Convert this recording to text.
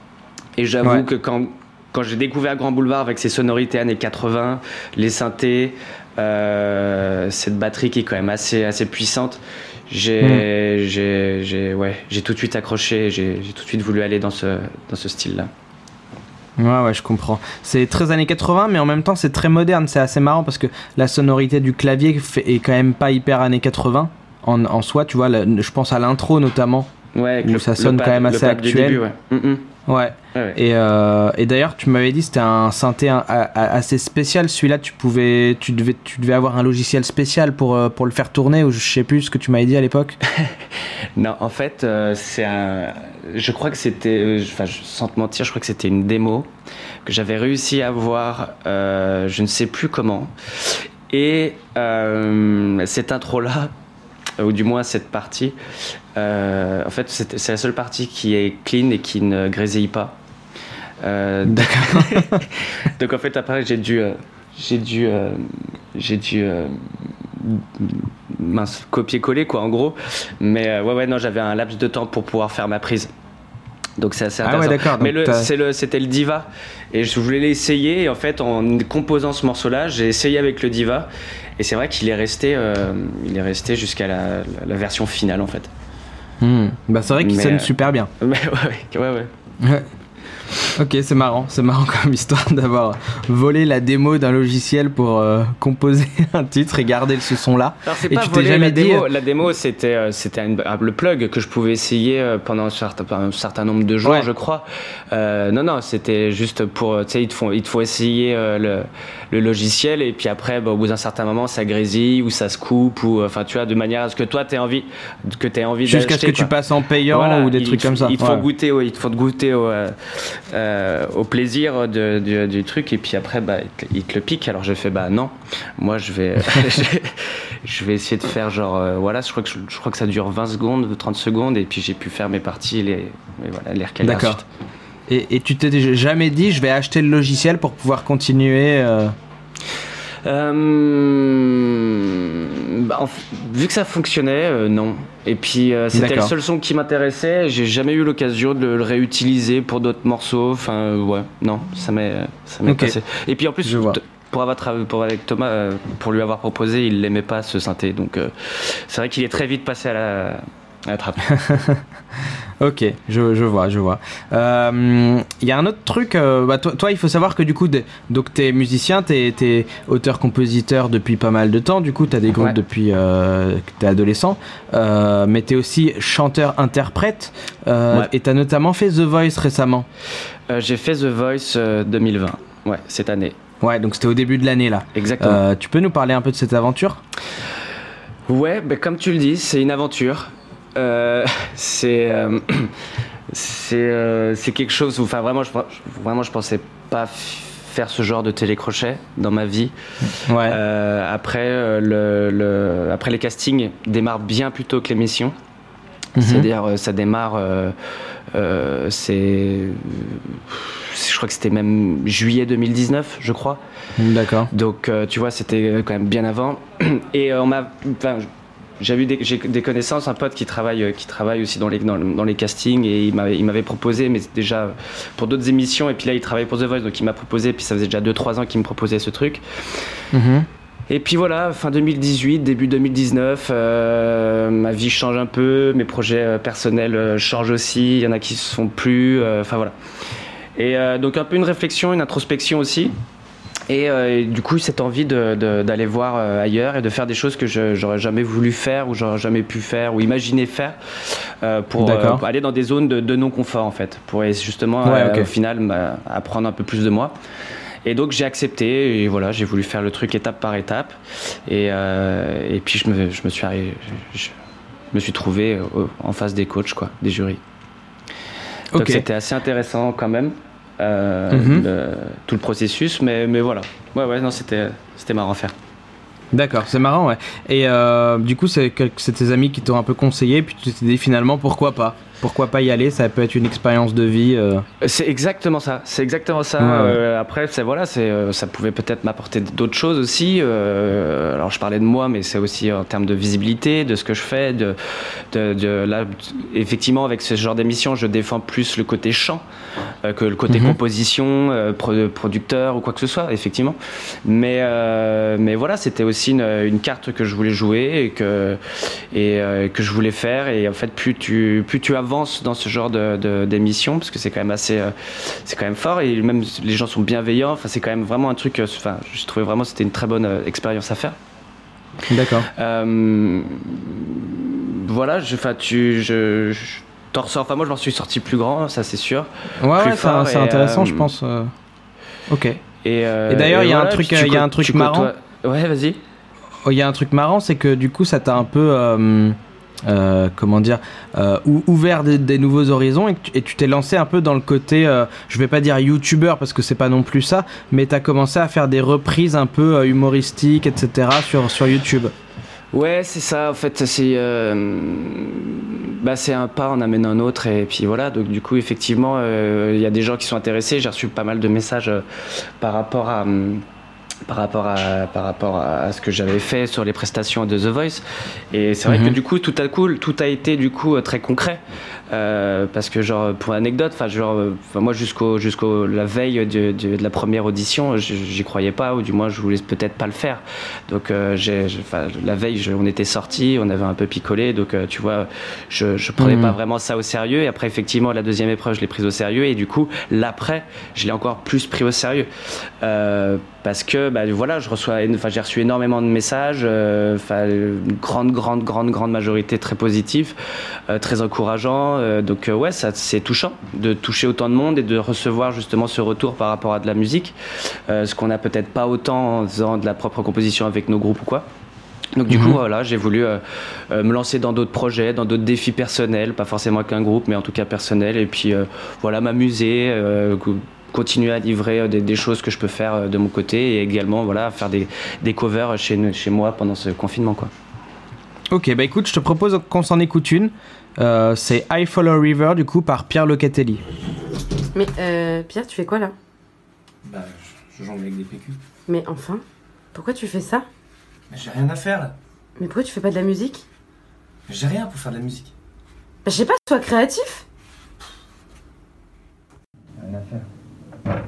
Et j'avoue que quand, quand j'ai découvert Grand Boulevard avec ses sonorités années 80, les synthés, cette batterie qui est quand même assez, assez puissante, j'ai j'ai- ouais, j'ai tout de suite accroché, j'ai tout de suite voulu aller dans ce, dans ce style-là. Ouais, ouais, je comprends. C'est très années 80, mais en même temps, c'est très moderne. C'est assez marrant parce que la sonorité du clavier fait- est quand même pas hyper années 80 en, en soi. Tu vois, la- je pense à l'intro notamment. Ouais, Où ça sonne pad- quand même assez actuel. début, ouais. Mm, mm. Ouais. Ouais, ouais. Et, euh, et d'ailleurs, tu m'avais dit que c'était un synthé un- a- a- assez spécial. Celui-là, tu pouvais, tu devais, tu devais avoir un logiciel spécial pour, euh, pour le faire tourner, ou je sais plus ce que tu m'avais dit à l'époque. Non, en fait, euh, c'est un. Je crois que c'était. Enfin, sans te mentir, je crois que c'était une démo que j'avais réussi à avoir, euh, je ne sais plus comment. Et euh, cette intro-là, ou du moins cette partie, euh, en fait, c'est la seule partie qui est clean et qui ne grésille pas. Euh, D'accord. donc en fait, après, j'ai dû. euh, j'ai dû. euh, j'ai dû. euh, copier-coller quoi en gros mais euh, ouais ouais non j'avais un laps de temps pour pouvoir faire ma prise donc c'est assez Ah ouais, intéressant d'accord, mais donc le- le c'était le diva et je voulais l'essayer et en fait en composant ce morceau là j'ai essayé avec le diva et c'est vrai qu'il est resté euh, il est resté jusqu'à la, version finale en fait Hmm. Bah, c'est vrai qu'il sonne euh, super bien. mais ouais ouais, ouais. Ouais. Ok, c'est marrant, c'est marrant comme histoire d'avoir volé la démo d'un logiciel pour euh, composer un titre et garder ce son-là. Et pas tu t'es jamais la dit, démo, euh, la démo c'était euh, c'était ah, le plug que je pouvais essayer pendant un certain, un certain nombre de jours Ouais. je crois. Euh, non non c'était juste pour tu sais ils te font ils te font essayer le, le logiciel et puis après bah, au bout d'un certain moment ça grésille ou ça se coupe ou euh, enfin tu vois de manière à ce que toi t'aies envie que t'aies envie Jusqu'à ce que tu passes en payant Voilà, ou des trucs comme ça. Te font Ouais. goûter, au- te font goûter au, euh, euh, au plaisir de- du, du truc et puis après bah, ils, te, le piquent. Alors j'ai fait bah non, moi je vais, je vais essayer de faire genre euh, voilà, je crois, que, je, je crois que ça dure 20 secondes, 30 secondes et puis j'ai pu faire mes parties les, et voilà, les D'accord. Et, et tu t'es jamais dit, je vais acheter le logiciel pour pouvoir continuer. euh, Euh, bah, en vu que ça fonctionnait, euh, non. Et puis euh, c'était le seul son qui m'intéressait. J'ai jamais eu l'occasion de le réutiliser pour d'autres morceaux. Enfin, ouais, non, ça m'est, ça m'est passé. Et puis en plus, pour avoir pour avec Thomas, pour lui avoir proposé, il l'aimait pas ce synthé. Donc c'est vrai qu'il est très vite passé à la, la trappe. Ok, je, je vois, je vois. Euh, Il y a un autre truc. euh, bah, toi, toi, il faut savoir que du coup, de- donc t'es musicien, t'es es auteur-compositeur depuis pas mal de temps. Du coup, t'as des groupes Ouais. depuis euh, que t'es adolescent, euh, mais t'es aussi chanteur-interprète. euh, Ouais. Et t'as notamment fait The Voice récemment. Euh, j'ai fait The Voice euh, 2020. Ouais, cette année. Ouais, donc c'était au début de l'année là. Exactement. Euh, tu peux nous parler un peu de cette aventure? Ouais, ben comme tu le dis, c'est une aventure. Euh, c'est euh, c'est euh, quelque chose. où- Enfin, vraiment, je, vraiment, je pensais pas faire ce genre de télécrochet dans ma vie. Ouais. Euh, après, le, le- après les castings démarrent bien plus tôt que l'émission. Mhm. C'est-à-dire, ça démarre. c'est, je crois que c'était même juillet 2019, je crois. D'accord. Donc, tu vois, c'était quand même bien avant. Et on m'a. J'ai eu des, connaissances, un pote qui travaille, euh, qui travaille aussi dans les, dans, dans les castings et il m'avait, proposé, mais déjà pour d'autres émissions. Et puis là, il travaille pour The Voice, donc il m'a proposé. Puis ça faisait déjà 2-3 ans qu'il me proposait ce truc. Mhm. Et puis voilà, fin 2018, début 2019, euh, ma vie change un peu, mes projets euh, personnels changent aussi, il y en a qui se font plus, euh, enfin voilà. Et euh, donc un peu une réflexion, une introspection aussi. Et, euh, et du coup, cette envie d'aller voir euh, ailleurs et de faire des choses que j'aurais jamais voulu faire ou j'aurais jamais pu faire ou imaginer faire euh, pour, aller dans des zones de, de non-confort en fait, pour justement Ouais, au final m'a- apprendre un peu plus de moi. Et donc j'ai accepté et voilà, j'ai voulu faire le truc étape par étape. Et, euh, et puis je me, je me suis arri- je, je me suis trouvé en face des coachs quoi, des jurys. Donc Ok. c'était assez intéressant quand même. Euh, Mhm. le- tout le processus, mais, mais voilà. Ouais, ouais, non, c'était marrant à faire. D'accord, c'est marrant, ouais. Et euh, du coup, c'est tes amis qui t'ont un peu conseillé, puis tu t'es dit finalement pourquoi pas? Pourquoi pas y aller Ça peut être une expérience de vie. euh. C'est exactement ça. C'est exactement ça. Ouais, ouais. Euh, après, c'est voilà, c'est euh, ça pouvait peut-être m'apporter d'autres choses aussi. Alors, je parlais de moi, mais c'est aussi en termes de visibilité, de ce que je fais. De, de, de- là, effectivement, avec ce genre d'émission, je défends plus le côté chant que le côté Mhm. composition, pro- producteur ou quoi que ce soit, effectivement. Mais mais voilà, c'était aussi une, une carte que je voulais jouer et que et que je voulais faire. Et en fait, plus tu plus tu avances dans ce genre de de- d'émission, parce que c'est quand même assez euh, c'est quand même fort et même les gens sont bienveillants. Enfin, c'est quand même vraiment un truc. euh, Enfin, je trouvais vraiment que c'était une très bonne euh, expérience à faire. D'accord. Voilà, je, enfin, tu, je, je t'en ressors. Enfin, moi, je m'en suis sorti plus grand, ça c'est sûr. Ouais, ouais, c'est intéressant, je pense. Ok. Et, euh, Et d'ailleurs, il y a un voilà, y a un truc marrant. Ouais, vas-y. Oh, Il y a un truc marrant, c'est que du coup, ça t'a un peu, euh, euh, comment dire, euh, ou- ouvert des, nouveaux horizons et, tu- tu t'es lancé un peu dans le côté, euh, je vais pas dire youtubeur parce que c'est pas non plus ça, mais t'as commencé à faire des reprises un peu humoristiques, etc. sur, sur YouTube. Ouais, c'est ça. En fait, c'est bah, un pas en amène un autre et puis voilà. Donc du coup, effectivement, il y a des gens qui sont intéressés. J'ai reçu pas mal de messages par rapport à par rapport à par rapport à ce que j'avais fait sur les prestations de The Voice. Et c'est vrai Mhm. que du coup, tout à coup, tout a été du coup euh, très concret. Euh, parce que genre pour anecdote, enfin genre, euh, enfin, moi jusqu'au jusqu'au la veille de, de, de la première audition, j'y croyais pas ou du moins je voulais peut-être pas le faire. Donc euh, j'ai, la veille, je- on était sortis, on avait un peu picolé, donc euh, tu vois, je, je prenais Mhm. pas vraiment ça au sérieux. Et après effectivement la deuxième épreuve, je l'ai prise au sérieux et du coup l'après, je l'ai encore plus pris au sérieux. Euh, parce que bah, voilà, je reçois, enfin j'ai reçu énormément de messages, euh, une grande, grande, grande, grande majorité très positifs, euh, très encourageants. euh, donc euh, ouais, ça c'est touchant de toucher autant de monde et de recevoir justement ce retour par rapport à de la musique, euh, ce qu'on n'a peut-être pas autant en faisant de la propre composition avec nos groupes ou quoi. Donc du Mhm. coup voilà, j'ai voulu euh, euh, me lancer dans d'autres projets, dans d'autres défis personnels, pas forcément qu'un groupe, mais en tout cas personnel, et puis euh, voilà m'amuser, euh, continuer à livrer euh, des, des choses que je peux faire euh, de mon côté, et également voilà faire des, des covers chez, chez moi pendant ce confinement quoi. Ok, bah écoute, je te propose qu'on s'en écoute une. Euh, c'est I Follow River, du coup, par Pierre Locatelli. Mais euh, Pierre, tu fais quoi là? Bah, je, je jongle avec des PQ. Mais enfin, pourquoi tu fais ça? Mais j'ai rien à faire là. Mais pourquoi tu fais pas de la musique? J'ai rien pour faire de la musique. Bah, Je sais pas, sois créatif Rien à faire.